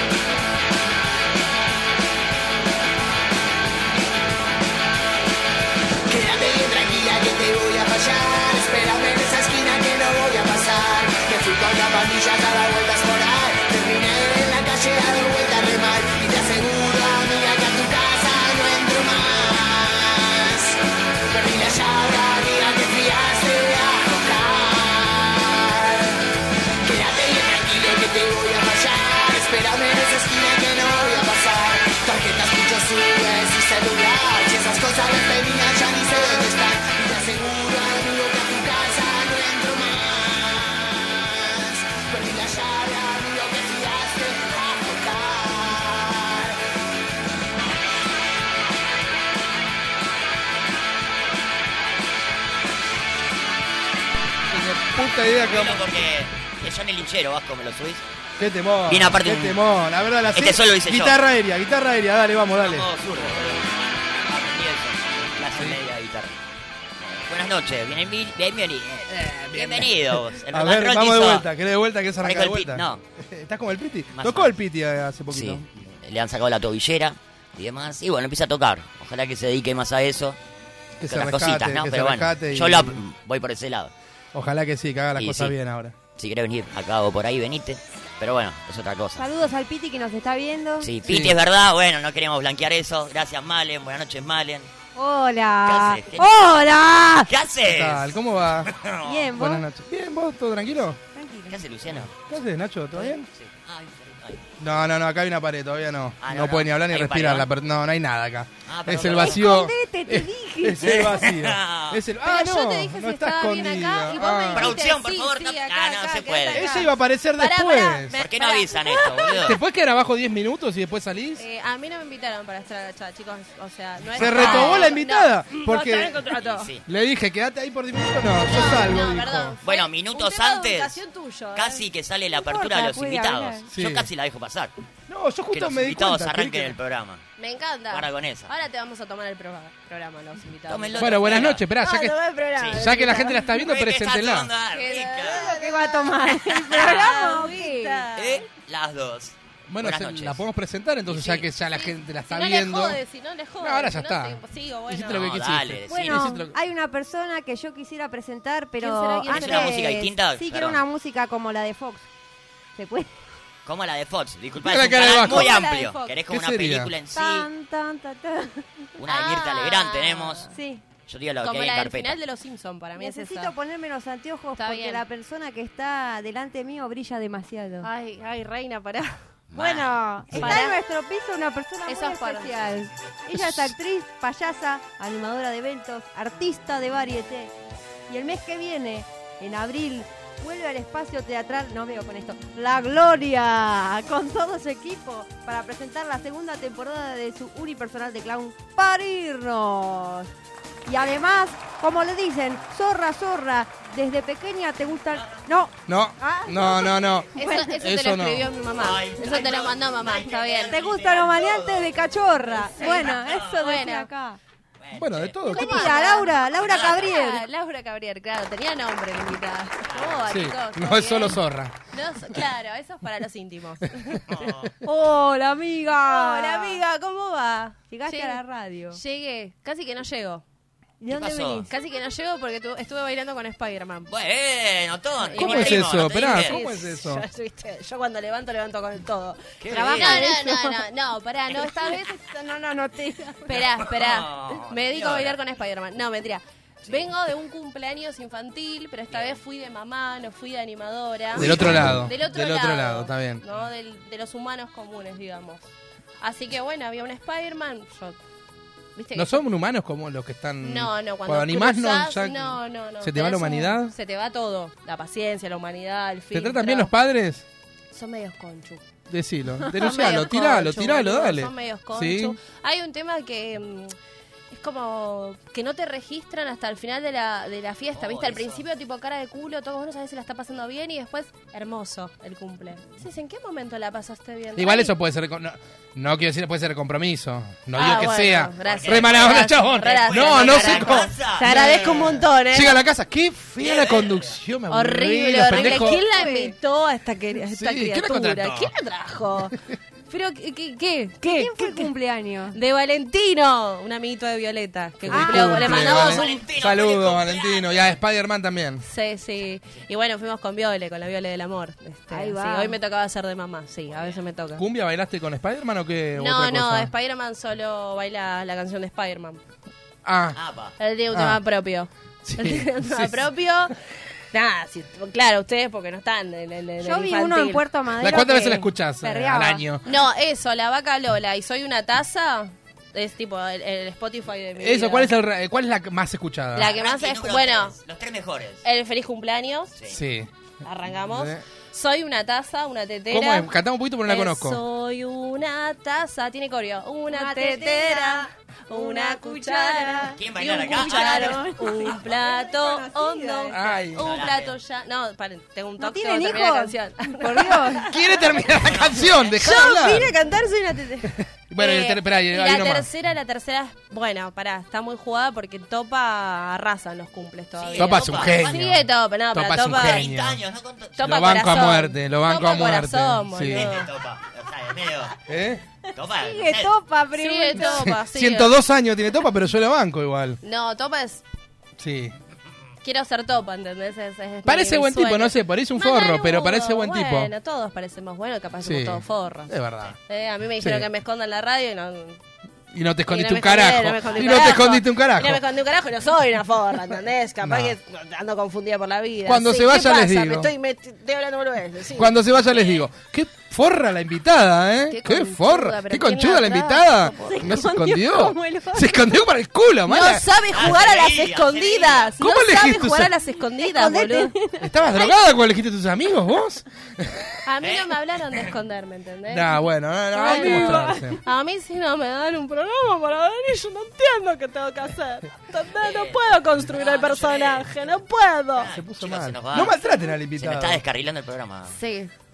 Quédate bien tranquila que te voy a fallar Espérame en esa esquina que no voy a pasar Que fui con la pandilla a dar vueltas por ahí Terminé en la calle a dar vueltas re mal Y te aseguro amiga que a tu casa no entro más Perdí la llave amiga que friaste a tocar Quédate bien tranquilo que te voy a fallar Espérame en esa esquina que no voy a pasar Tarjetas, muchos subes y celular Si esas cosas las tenía ya ni sé dónde están Y te aseguro amigo que a tu casa no entro más Perdí la llave amigo que tiraste a tocar Puta idea que Bueno, vamos. porque que son el linchero, Vasco, ¿me lo subís? Qué temón. Bien, aparte Qué un- temón. La verdad, la Este solo hice yo. Guitarra aérea, guitarra aérea. Dale, vamos, dale. Como zurdo. Aprendí eso. Clase media de guitarra. Buenas noches, bien- bien- bienvenido. Bienvenidos. El Eh, A rock ver, and roll vamos de hizo- vuelta. ¿Querés de vuelta? ¿Querés arrancar de Parezco el vuelta? Pit, no. ¿Estás como el Piti? Más Tocó o el Piti eh, hace poquito. Sí, le han sacado la tobillera y demás. Y bueno, empieza a tocar. Ojalá que se dedique más a eso. Que se otras rescate, cositas, ¿no? que se Pero bueno, rescate. y- yo la- voy por ese lado. Ojalá que sí, que haga las Y cosas sí. bien ahora. Si querés venir acá o por ahí, venite. Pero bueno, es otra cosa. Saludos al Piti que nos está viendo. Sí, Piti, es verdad. Bueno, no queremos blanquear eso. Gracias, Malen. Buenas noches, Malen. Hola. ¿Qué haces? ¿Qué- Hola. ¿Qué ¿Qué tal? haces? ¿Cómo va? Bien, vos. Buenas noches. Bien, ¿vos? ¿Todo tranquilo? ¿Qué Tranquilo. haces, Luciano? ¿Qué haces, Nacho? ¿Todo bien? Sí. Ay, ay. No, no, no, acá hay una pared, todavía no. Ah, no, no, puede no. ni hablar ni Hay un respirar. la paredón. per- no, no hay nada acá. Ah, es perdón, el perdón. vacío. Escondete, te es- dije. Es el vacío. Es el- Eh, Ah, Pero no, yo te dije no si está estaba bien escondido. acá y vos me Ah. dijiste, Producción, por sí, favor, sí, no- acá, ah, no acá, se acá, puede. acá. Ella iba a aparecer Pará, después. pará, me- ¿Por qué no pará. avisan esto, boludo? ¿Te puedes quedar abajo 10 minutos y después salís? Eh, a mí no me invitaron para estar a la chava, chicos. O sea, no Se era- retobó la invitada. No, porque no, está en contrato. Sí. le dije, quédate ahí por 10 minutos. No, yo salgo, no, dijo. perdón. Fue Bueno, un minutos tema de antes, educación tuyo, eh. Casi que sale la No apertura importa, de los puede invitados. hablar. Sí. Yo casi la dejo pasar. No, yo Que justo los me di invitados cuenta. creí arranquen que- el programa. Me encanta. Guarda con esa. Ahora te vamos a tomar el programa, programa los invitados. Tómenlo. Bueno, buenas noches. Esperá, Ah, ya que, no va el programa. ya que la gente la está viendo, Güey, ¿qué estás tomando? preséntela. Ah, rica. ¿Qué va a tomar? ¿El Ah, programa o qué? ¿Eh? Las dos. Bueno, buenas se- noches. la podemos presentar entonces, Sí, ya sí. que ya la gente la está si no viendo. le jode, si no le jode. No, ahora si ya está. te- sigo, bueno. Hiciste lo que No, quisiste. dale, decime. Bueno, Decime si te lo- hay una persona que yo quisiera presentar, pero ¿Quién será? ¿Quién antes, será? ¿Es una música distinta? Sí, quiero Perdón. una música como la de Fox. ¿Se puede? Como la de Fox. Disculpa, Mira es un la cara de canal Vasco. muy Como la de amplio. Fox. Querés ¿Qué como una sería? película en sí. Tan, tan, tan, tan. Una de Mirta Ah. Legrand tenemos. Sí. Yo digo lo que Como hay en la del carpeta. final de Los Simpsons, para mí Necesito es esa. ponerme los anteojos Está porque bien. la persona que está delante mío brilla demasiado. Ay, ay, reina, pará. Bueno, está Pará. en nuestro piso una persona Eso muy es para- especial. Ella es actriz, payasa, animadora de eventos, artista de varieté. Y el mes que viene, en abril, vuelve al espacio teatral, no veo con esto, La Gloria, con todo su equipo, para presentar la segunda temporada de su unipersonal de clown, Parirnos. Y además, como le dicen, zorra, zorra, desde pequeña te gustan... No, No, Ah. no, no, no. Eso, eso, te Eso lo no. escribió mi mamá. Ay, eso te lo mandó mamá, está bien. te gustan los maleantes de cachorra. Sí. Bueno, eso Bueno. decía acá. Bueno, de todo. ¿qué ¿Cómo pasa? era? Laura, Laura Laura. Ah, Gabriel. Laura Cabrier, claro, tenía nombre la invitada. Oh, Sí, chicos, no ¿todo es solo bien? zorra. No so- claro, eso es para los íntimos. Oh, Hola, amiga. Hola amiga, ¿cómo va? Llegaste Llegué- a la radio. Llegué, casi que no llego. ¿De dónde pasó? venís? Casi que no llego porque tu- estuve bailando con Spider-Man. Bueno, Ton. ¿Cómo mi es primo, eso? ¿no te Esperá, dije? ¿cómo es eso? Yo, viste, yo cuando levanto, levanto con todo. Qué Trabaja bien. no, no, no, no, no, pará, no, esta vez. No, no, no, te. Esperá, esperá. No, Me dedico señora. a bailar con Spider-Man. No, mentira. Vengo de un cumpleaños infantil, pero esta vez fui de mamá, no fui de animadora. Del otro lado. Del otro Del lado. otro lado, está bien. ¿no? Del- de los humanos comunes, digamos. Así que bueno, había un Spider-Man. Yo. ¿Viste que No somos humanos como los que están. no, no, cuando, animás no, cruzás, ya- no, no, no. ¿Se te va Tenés la un- humanidad? se te va todo. La paciencia, la humanidad, el ¿Te filtro. tratan bien los padres? Son medios conchu. Decilo. Son medios Denuncialo, tiralo, conchu, tiralo, boludo, dale. Son medios conchu. ¿Sí? Hay un tema que... mm, es como que no te registran hasta el final de la, de la fiesta, Oh, ¿viste? Al eso. principio, tipo cara de culo, todos vos a veces la está pasando bien y después, hermoso el cumple. Dices, ¿en qué momento la pasaste bien? Igual Ay, eso puede ser. con- No, no quiero decir puede ser compromiso. No Ah, digo que bueno, sea. gracias. Re mala onda, Gracias, chabón. gracias, no, no sé carajo. cómo. Te agradezco un montón, ¿eh? Llega a la casa. Qué fea la conducción, me aburrí, Horrible, los horrible. pendejos. ¿Quién la invitó a esta, quer- a esta Sí, ¿quién la criatura? contrató? ¿Quién la trajo? Pero, ¿qué? ¿Qué? ¿Qué? ¿Quién fue ¿Qué- el qué? cumpleaños? De Valentino, un amiguito de Violeta, que Ah, cumplió- cumple, le mandamos Valen- un... Valentino, Saludos, feliz Valentino. Y a Spider-Man también. Sí, sí. Y bueno, fuimos con Viole, con la Viole del Amor. este, Ahí sí, va. hoy me tocaba ser de mamá, sí, a veces me toca. ¿Cumbia bailaste con Spider-Man o qué? u No, otra no, cosa? Spider-Man solo baila la canción de Spider-Man. Ah, Ah, pa. Él tiene un Ah. tema propio. Sí, Él tiene un sí, tema sí. propio. Nada, sí, claro, ustedes porque no están en el, en el Yo vi infantil. uno en Puerto Madero. ¿La ¿cuántas que veces la escuchás eh, al perreaba. año? No, eso, la vaca Lola y soy una taza es tipo el, el Spotify de mi Eso, vida. ¿cuál es, el ra- cuál es la que más escuchada? La que más Ranking es número bueno, Eh, tres, Los tres mejores. el feliz cumpleaños. Sí. Arrancamos. Eh. Soy una taza, una tetera. ¿Cómo es? Cantamos un poquito porque no la Eh, conozco. Soy una taza, tiene coreo. Una, Una tetera, tetera, una cuchara. ¿Quieren y bailar un acá? Ah, cucharón, un plato Muy conocida hondo, esa. Ay. un No, plato la- ya. No, paren, tengo un ¿No toque tienen de hijos? la canción. Por Dios. ¿Quiere terminar la canción? Dejá de Yo hablar. vine a cantar soy una tetera. Bueno, Eh, y, ter- esperá, y y hay la uno más. tercera, la tercera es. Bueno, pará, está muy jugada porque Topa arrasa en los cumples todavía. Topa es un Topa. genio. Sigue Topa, Topa no, pero es un Topa. genio. 30 años, ¿no? ¿Cuánto? Topa Lo banco a corazón. muerte, lo banco Topa a muerte, corazón, sí. boludo. Vete, Este, topa. O sea, es medio. ¿Eh? Topa. Sigue no sé. topa, primo. Sigue Topa, sigue. 102 años tiene Topa, pero yo la banco igual. No, Topa es. Sí. Quiero ser topa, ¿entendés? Es- es mi- Parece mi buen tipo, sueño. no sé, parece un Macanudo, forro, pero parece buen tipo. Bueno, todos parecemos buenos, capaz somos Sí. todos forros. Es verdad. Eh, a mí me dijeron Sí. que me escondan la radio y no. Y no te escondiste y no me un escondí, carajo. no me escondí y un no te carajo. escondiste un Y no me carajo. escondí un carajo y no soy una forra, ¿entendés? Capaz No. que ando confundida por la vida. Cuando se ¿qué vaya les pasa? digo. Me estoy, me estoy hablando boludeces, sí. Cuando se vaya les digo, qué forra la invitada, ¿eh? Qué Qué, conchuda, forra, pero qué ¿quién conchuda la la trajo? invitada. Se no se escondió escondió. como el orto. Se escondió para el culo, mala. No sabe Ah, jugar a las creía, creía. escondidas. ¿Cómo no sabe elegiste jugar esa- a las escondidas, Escondete. boludo. ¿Estabas drogada cuando elegiste tus amigos vos? A mí no me hablaron de esconderme, ¿entendés? Nah, bueno, no, no, hay que Bueno. mostrarse. A mí si no me dan un programa para venir, yo no entiendo qué tengo que hacer. ¿Entendés? No puedo construir el personaje, no puedo. Ah, Se puso chicos, mal. se nos va. No maltraten al Se nos invitado. está descarrilando el programa. Sí.